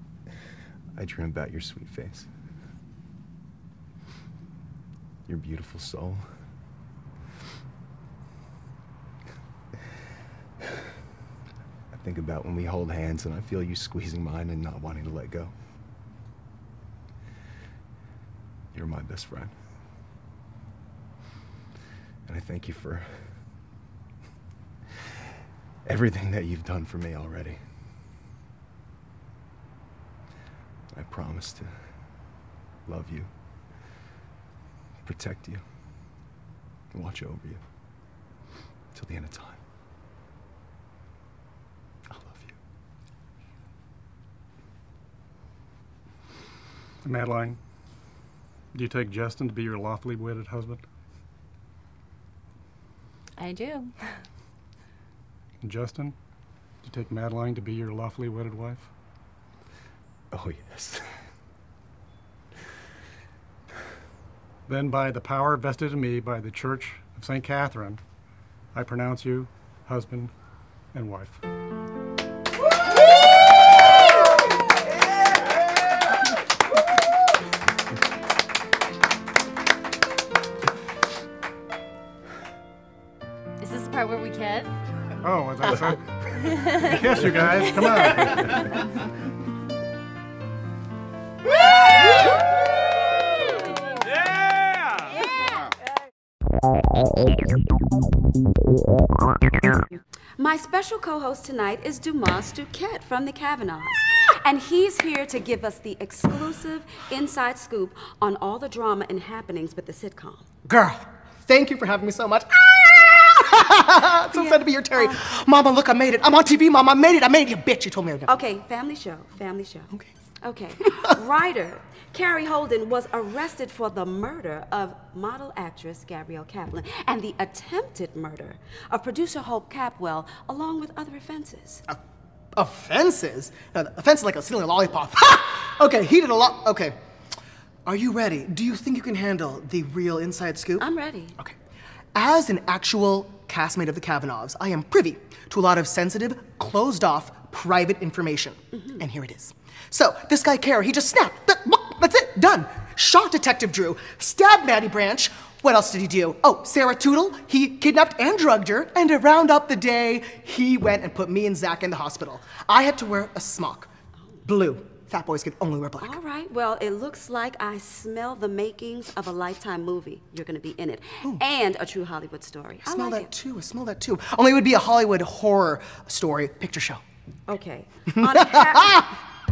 I dream about your sweet face, your beautiful soul. Think about when we hold hands and I feel you squeezing mine and not wanting to let go. You're my best friend. And I thank you for everything that you've done for me already. I promise to love you, protect you, and watch over you till the end of time. I love you. Madeline, do you take Justin to be your lawfully wedded husband? I do. Justin, do you take Madeline to be your lawfully wedded wife? Oh, yes. Then, by the power vested in me by the Church of St. Catherine, I pronounce you husband and wife. Part where we kiss? Oh, was that so? Kiss, you guys. Come on. Yeah. My special co host tonight is Dumas Duquette from the Cavanaughs. And he's here to give us the exclusive inside scoop on all the drama and happenings with the sitcom. Girl, thank you for having me so much. Ah! so excited to be your Terry. Mama, look, I made it. I'm on TV, Mama. I made it. I made it. You bitch. You told me. I Okay, family show, family show. Okay. Okay. Writer Carrie Holden was arrested for the murder of model actress Gabrielle Kaplan and the attempted murder of producer Hope Capwell, along with other offenses. Offenses? No, offenses like a stealing a lollipop. okay, he did a lot. Okay. Are you ready? Do you think you can handle the real inside scoop? I'm ready. Okay. As an actual castmate of the Cavanaughs, I am privy to a lot of sensitive, closed off, private information. Mm-hmm. And here it is. So, this guy, Kara, he just snapped. That- That's it, done. Shot Detective Drew, stabbed Maddie Branch. What else did he do? Oh, Sarah Tootle, he kidnapped and drugged her, and to round up the day, he went and put me and Zack in the hospital. I had to wear a smock. Blue. Fat boys can only wear black. All right, well, it looks like I smell the makings of a lifetime movie. You're going to be in it. And a true Hollywood story. I smell that too. I smell that too. Only it would be a Hollywood horror story picture show. Okay. On a hap-